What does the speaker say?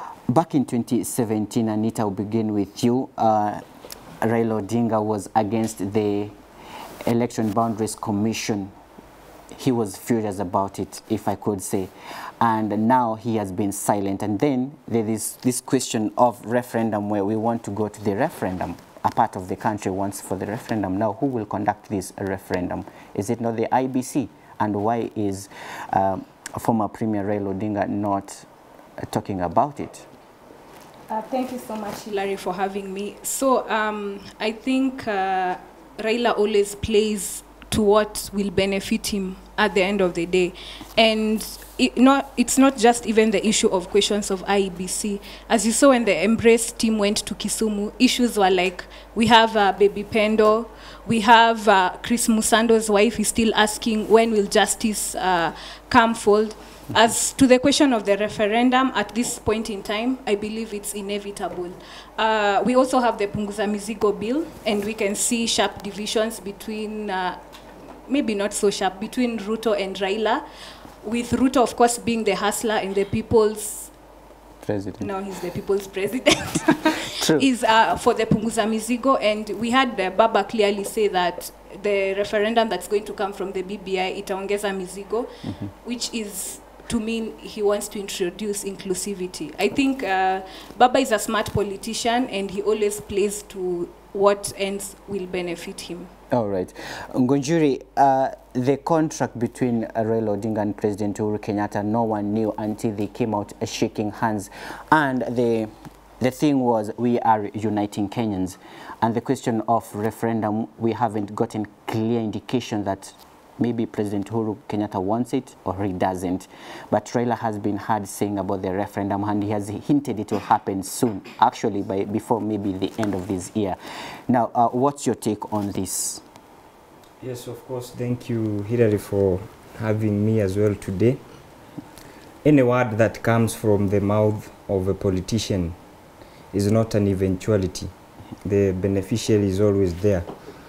back in 2017, Anita, will begin with you. Uh, Raila Odinga was against the Election Boundaries Commission. He was furious about it, if I could say. And now he has been silent. And then there is this question of referendum where we want to go to the referendum. A part of the country wants for the referendum. Now, who will conduct this referendum? Is it not the IEBC? And why is um, former Premier Raila Odinga not uh, talking about it? Uh, thank you so much, Hilary, for having me. So um, I think uh, Raila always plays to what will benefit him at the end of the day. And it not, it's not just even the issue of questions of IEBC. As you saw when the Embrace team went to Kisumu, issues were like, we have uh, Baby Pendo, we have uh, Chris Msando's wife is still asking when will justice uh, come forward. As to the question of the referendum, at this point in time, I believe it's inevitable. Uh, we also have the Punguza Mizigo bill, and we can see sharp divisions between, uh, maybe not so sharp, between Ruto and Raila, with Ruto, of course, being the hustler and the people's president. Now he's the people's president. True. is uh, for the Punguza Mizigo, and we had uh, Baba clearly say that the referendum that's going to come from the BBI, itaongeza mizigo, which is to mean he wants to introduce inclusivity. I think uh, Baba is a smart politician and he always plays to what ends will benefit him. All right. Ngunjuri, uh, the contract between Raila Odinga and President Uhuru Kenyatta, no one knew until they came out uh, shaking hands. And the, the thing was, we are uniting Kenyans. And the question of referendum, we haven't gotten clear indication that maybe President Uhuru Kenyatta wants it or he doesn't. But Raila has been heard saying about the referendum and he has hinted it will happen soon, actually by before maybe the end of this year. Now, uh, what's your take on this? Yes, of course. Thank you, Hilary, for having me as well today. Any word that comes from the mouth of a politician is not an eventuality. The beneficiary is always there.